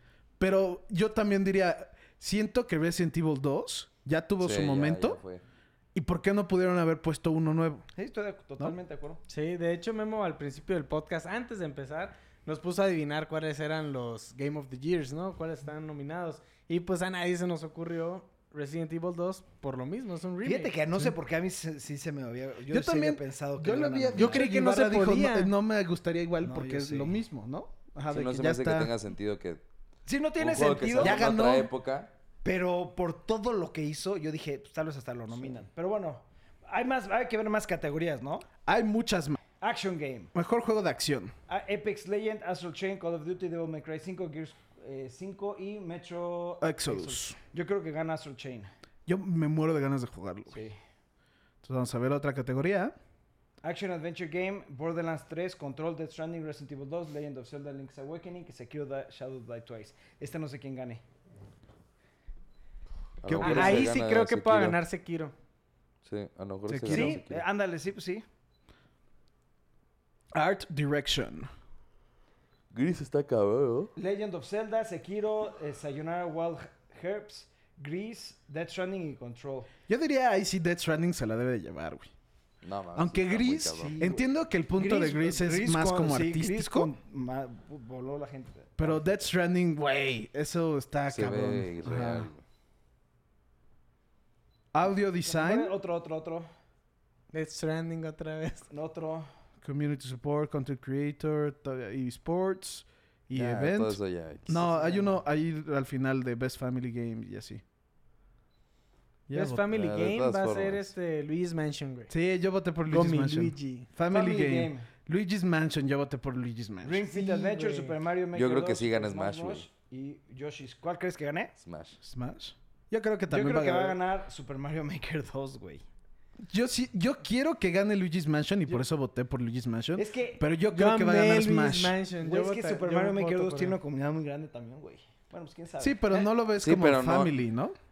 Pero yo también diría. Siento que Resident Evil 2 ya tuvo Sí, su ya- momento. ya fue. ¿Y por qué no pudieron haber puesto uno nuevo? Sí, estoy de- totalmente de acuerdo. sí, de hecho Memo al principio del podcast, antes de empezar, nos puso a adivinar cuáles eran los Game of the Years, ¿no? Cuáles estaban nominados. Y pues a nadie se nos ocurrió Resident Evil 2 por lo mismo, es un remake. Fíjate que no sé por qué a mí se- sí se me había... Yo, sí también- había pensado que Yo lo lo iban a había- nominar. Yo creí que no Ibarra se dijo, podía. No, no me gustaría igual No, porque yo es sí. lo mismo, ¿no? Ajá, Sí, Ah, de no que se me ya hace está. que tenga sentido que Sí, no tiene un juego que sentido. salió Ya en ganó. otra época. Pero por todo lo que hizo, yo dije, pues, tal vez hasta lo nominan. Pero bueno, hay más, hay que ver más categorías, ¿no? Hay muchas más. Action Game, Mejor juego de acción. A- Apex Legend, Astral Chain, Call of Duty, Devil May Cry 5, Gears eh, 5 y Metro Exodus. Yo creo que gana Astral Chain. Yo me muero de ganas de jugarlo. güey. Entonces vamos a ver otra categoría. Action Adventure Game, Borderlands 3, Control, Death Stranding, Resident Evil 2, Legend of Zelda, Link's Awakening, Sekiro, Da- Shadow Die Twice. Este no sé quién gane. A ¿Qué lo Ah, mejor opinas? se Ahí sí gana creo que Sekiro. pueda ganar Sekiro. Sí, a lo mejor se Sekiro. gana Sí, Sekiro. eh, ándale, sí, pues sí. Art Direction. Gris está cabrón, Legend of Zelda, Sekiro, eh, Sayonara Wild Herbs, Grease, Death Stranding y Control. Yo diría ahí sí Dead Stranding se la debe de llevar, güey. ¿no? No, mames, Aunque Ah, está muy Gris, cabrón. sí, entiendo que el punto de Gris es más con- como sí, Grease artístico, con- ma- voló la gente. pero Dead Stranding, güey, eso está Se cabrón. ve irreal. Ajá. güey. Audio Design, Otro, otro, otro. Death Stranding otra vez. Otro. Community Support, Content Creator, to- eSports y Ya, Event. todo eso ya X. No, hay uno ahí al final de Best Family Game y así. Ya Best voté. Family Ah, de Game todas va a ser formas. este Luis Mansion, güey. Sí, yo voté por Con Luigi's mi Mansion. Luigi. Family, Game. Luigi's Mansion, yo voté por Luigi's Mansion. Ring Fit Sí, Adventure, güey. Super Mario Maker creo que 2, sí gana Super Mario Smash, güey. Bros. Y Yoshi's. ¿Cuál crees que gané? Smash. Smash. Yo creo que Yo también creo que va, va a ganar. ganar Super Mario Maker 2, güey. Yo sí, yo quiero que gane Luigi's Mansion y por eso voté por Luigi's Mansion. Es que, Pero yo creo que va a amé ganar Luigi's Smash. Mansion, güey, yo es que vota- Super yo Mario voto Maker por 2 tiene él. una comunidad muy grande también, güey. Bueno, pues quién sabe. Sí, pero no lo ves Sí, como pero no- family, ¿no?